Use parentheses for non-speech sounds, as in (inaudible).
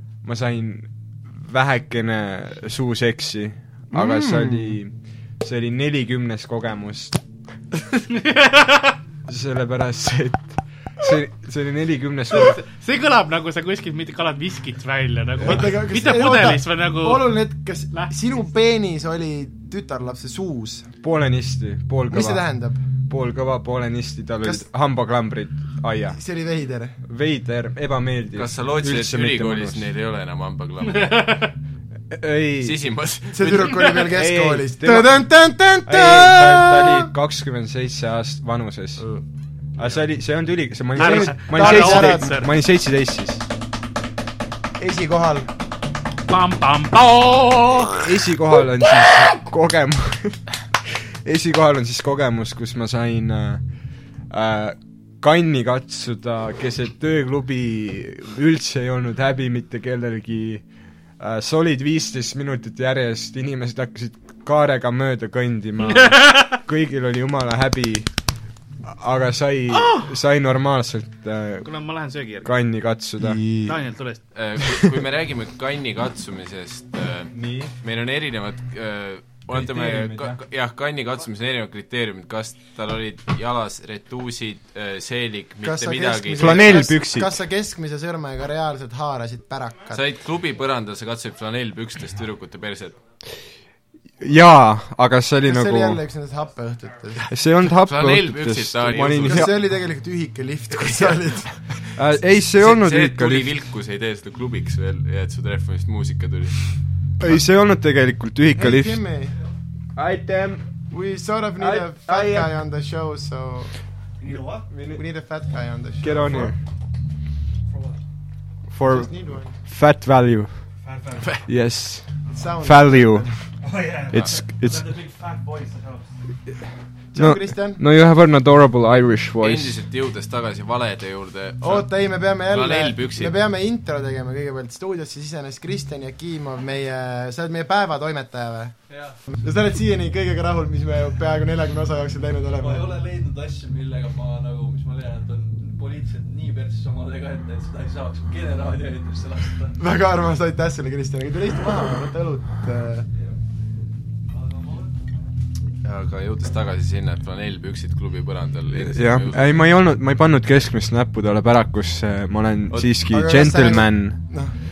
ma sain vähekene suuseksi , aga see oli , see oli nelikümnes kogemus sellepärast , et see , see oli nelikümnes kord , (laughs) see kõlab nagu sa kuskilt mitte kalad viskit välja nagu , Oota, aga kas- mitte ei, pudelis , oota, vaid nagu oluline hetk , kas Lähtis. sinu peenis oli tütarlapse suus ? poolenisti , pool mis see kõva , tähendab ? pool kõva poolenisti , tal olid Kas- hambaklambrid aia . see oli veider . veider , ebameeldiv . kas sa lootsid , et ülikoolis neil ? ei ole enam (laughs) hambaklamme ? ei , ei , sisimas . see tüdruk oli veel keskkoolis . tema- ta ta oli kakskümmend seitse aast- vanuses . aga see oli , see ei olnud üli- , see , ma Härra- olin seitse , ma härra olin ohvitser. seitseteist , ma olin seitseteist siis . esikohal . pam-pam-poo . esikohal on siis kogemus , (laughs) esikohal on siis kogemus , kus ma sain äh, äh, kanni katsuda keset ööklubi , üldse ei olnud häbi mitte kellelgi äh, , solid viisteist minutit järjest , inimesed hakkasid kaarega mööda kõndima , kõigil oli jumala häbi , aga sai , sai normaalselt äh, kuule , ma lähen söögi järgi . kanni katsuda . Daniel , tule siit . Äh, kui kui me räägime kanni katsumisest , äh, nii , meil on erinevad öö, oletame Kriteeriumid, , jah , kanni katsumisel on erinevad kriteeriumid , kas tal olid jalas retuusid , seelik , kas mitte sa midagi . keskmise , sa Flanellpüksid. kas sa keskmise sõrmega reaalselt haarasid pärakat ? olid klubipõrandal , sa katsusid flanellpükstest tüdrukute perset . jaa , aga see oli kas see oli jälle nagu , üks nendest happeõhtutest ? see ei olnud Flanellpüksid happeõhtutest ta , oli ma olin uskus. kas hea see , oli tegelikult ühike lift , kus sa olid ? äh, . ei , see ei olnud see , et ikka tuli lift , vilkus , ei tee seda klubiks veel ja et su telefonist muusika tuli . ei , see ei olnud tegelikult ühika Hey lift . Jimmy , aitäh . we sort of need I- a fat I- guy on the show , so we need a fat guy on the show . Get on here . For Just need one. fat value . Yes , It sounds value . Oh, It's , it's , no no , Kristjan no. , no you have an adorable Irish voice . endiselt jõudes tagasi valede juurde . oota ei , me peame jälle , Flanellpüksid. me peame intro tegema kõigepealt , stuudiosse sisenes Kristjan Jakimov , meie , sa oled meie päevatoimetaja või ? ja sa oled siiani kõigega rahul , mis me peaaegu neljakümne osa jooksul teinud ma ei oleme ? ole leidnud asju , millega ma nagu , mis ma leian , et on poliitiliselt nii persis omadega ette , et seda ei saaks generaalitöötesse lasta . väga armas , aitäh sulle , Kristjan , aga tule istu maha , võta õlut . äh, aga jõudes tagasi sinna , et flanellpüksid klubi põrandal . jah , ei ma ei olnud , ma ei pannud keskmist näppu talle pärakusse , ma olen Oot- siiski Aga kas sa- džentelmän . noh ,